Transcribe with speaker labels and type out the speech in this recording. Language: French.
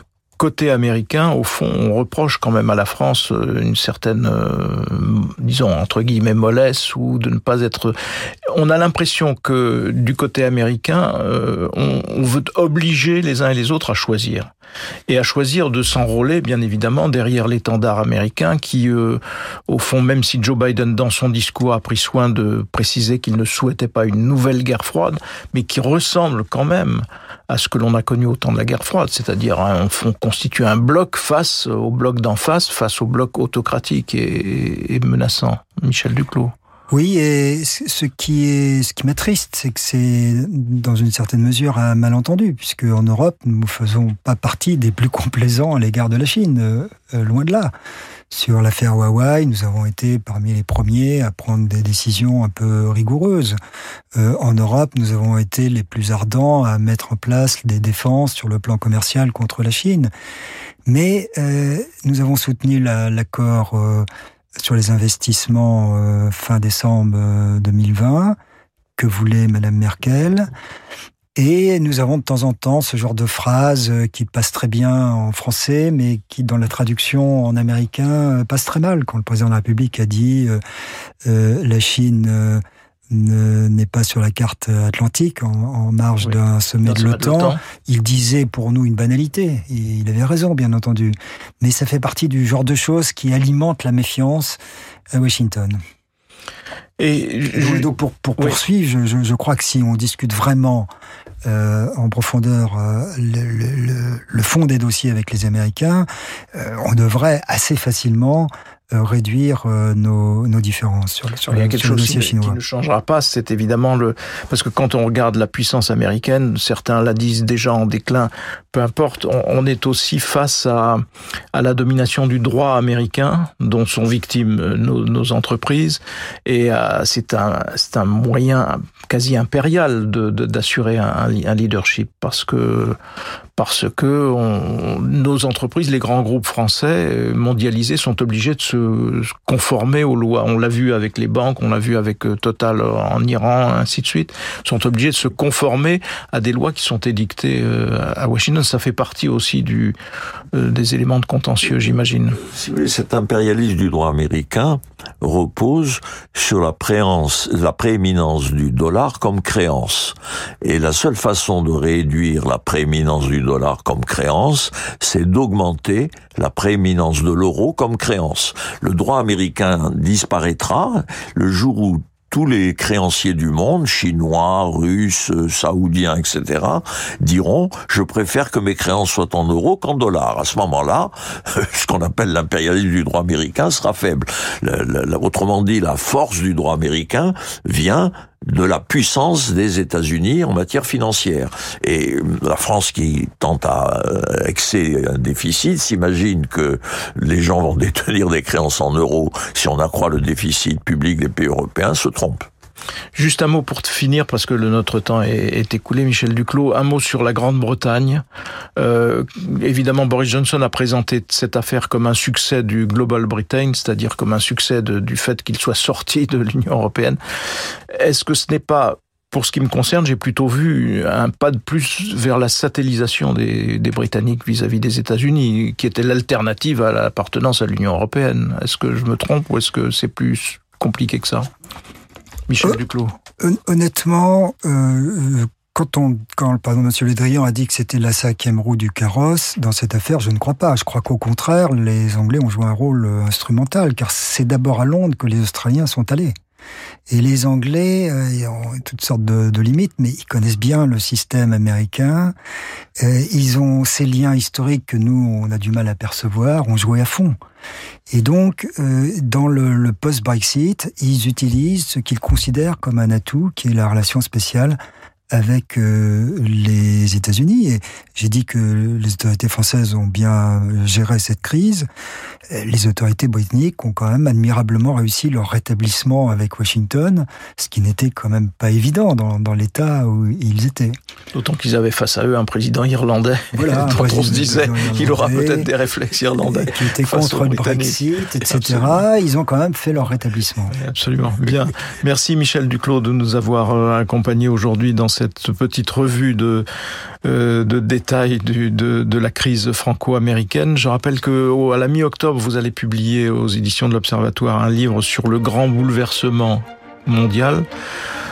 Speaker 1: côté américain, au fond, on reproche quand même à la France euh, une certaine, euh, disons, entre guillemets, mollesse ou de ne pas être... On a l'impression que du côté américain, euh, on, on, veut obliger les uns et les autres à choisir. Et à choisir de s'enrôler, bien évidemment, derrière l'étendard américain qui, au fond, même si Joe Biden, dans son discours, a pris soin de préciser qu'il ne souhaitait pas une nouvelle guerre froide, mais qui ressemble quand même à ce que l'on a connu au temps de la guerre froide, c'est-à-dire fond constitue un bloc face au bloc d'en face, face au bloc autocratique et, menaçant. Michel Duclos.
Speaker 2: Oui, et ce qui est, ce qui m'attriste, c'est que c'est dans une certaine mesure un malentendu, puisque en Europe, nous ne faisons pas partie des plus complaisants à l'égard de la Chine, euh, loin de là. Sur l'affaire Huawei, nous avons été parmi les premiers à prendre des décisions un peu rigoureuses. Euh, en Europe, nous avons été les plus ardents à mettre en place des défenses sur le plan commercial contre la Chine. Mais euh, nous avons soutenu l'accord euh, sur les investissements fin décembre 2020 euh, que voulait Madame Merkel. Et nous avons de temps en temps ce genre de phrases euh, qui passent très bien en français, mais qui, dans la traduction en américain, passent très mal. Quand le président de la République a dit euh, la Chine n'est pas sur la carte atlantique en, marge d'un sommet de l'OTAN. Il disait pour nous une banalité. Et il avait raison, bien entendu. Mais ça fait partie du genre de choses qui alimentent la méfiance à Washington. Et donc pour, pour poursuivre, je, je, crois que si on discute vraiment euh, en profondeur euh, le, le, le, fond des dossiers avec les Américains, euh, on devrait assez facilement réduire euh, nos, nos, différences sur, sur,
Speaker 1: Il y a quelque chose qui, qui, ne changera pas, c'est évidemment le parce que quand on regarde la puissance américaine, certains la disent déjà en déclin. Peu importe, on, on est aussi face à à la domination du droit américain dont sont victimes euh, nos, nos entreprises et c'est un un moyen quasi impérial de d'assurer un, un leadership parce que parce que on, nos entreprises, les grands groupes français euh, mondialisés, sont obligés de se conformer aux lois. On l'a vu avec les banques, on l'a vu avec euh, Total en Iran, ainsi de suite, sont obligés de se conformer à des lois qui sont édictées euh, à Washington. Ça fait partie aussi du, des éléments de contentieux, j'imagine.
Speaker 3: Si cet impérialisme du droit américain repose sur la, prééminence du dollar comme créance. Et la seule façon de réduire la prééminence du dollar comme créance, c'est d'augmenter la prééminence de l'euro comme créance. Le droit américain disparaîtra le jour où tous les créanciers du monde, chinois, russes, saoudiens, etc., diront je préfère que mes créances soient en euros qu'en dollars. À ce moment-là, ce qu'on appelle l'impérialisme du droit américain sera faible. autrement dit, la force du droit américain vient de la puissance des États-Unis en matière financière. Et euh, la France qui tente à euh, excès un déficit s'imagine que les gens vont détenir des créances en euros si on accroît le déficit public des pays européens, se trompe.
Speaker 1: Juste un mot pour finir, parce que notre temps est, écoulé, Michel Duclos. Un mot sur la Grande-Bretagne. Euh, évidemment, Boris Johnson a présenté cette affaire comme un succès du Global Britain, c'est-à-dire comme un succès du fait qu'il soit sorti de l'Union européenne. Est-ce que ce n'est pas pour ce qui me concerne, j'ai plutôt vu un pas de plus vers la satellisation des, Britanniques vis-à-vis -vis des États-Unis, qui était l'alternative à l'appartenance à l'Union européenne? Est-ce que je me trompe ou est-ce que c'est plus compliqué que ça? Michel euh, Duclos
Speaker 2: Honnêtement, euh, euh, quand, on, quand pardon, M. Lédrian a dit que c'était la cinquième roue du carrosse, dans cette affaire, je ne crois pas. Je crois qu'au contraire, les Anglais ont joué un rôle instrumental, car c'est d'abord à Londres que les Australiens sont allés. Et les Anglais, euh, ont toutes sortes de, limites, mais ils connaissent bien le système américain. Euh, ils ont ces liens historiques que nous, on a du mal à percevoir, ont joué à fond. Et donc, euh, dans le post-Brexit, ils utilisent ce qu'ils considèrent comme un atout, qui est la relation spéciale avec euh, les États-Unis. Et j'ai dit que les autorités françaises ont bien géré cette crise. Les autorités britanniques ont quand même admirablement réussi leur rétablissement avec Washington, ce qui n'était quand même pas évident dans, dans l'état où ils étaient.
Speaker 1: D'autant qu'ils avaient face à eux un président irlandais, voilà, dont on se disait qu'il aura peut-être des réflexes irlandais.
Speaker 2: Qui était contre le Brexit, etc. Ils ont quand même fait leur rétablissement.
Speaker 1: Absolument. Bien. Merci Michel Duclos de nous avoir euh, accompagnés aujourd'hui dans cette petite revue de, euh, détails de, la crise franco-américaine. Je rappelle que à la mi-octobre, vous allez publier aux éditions de l'Observatoire un livre sur le grand bouleversement mondial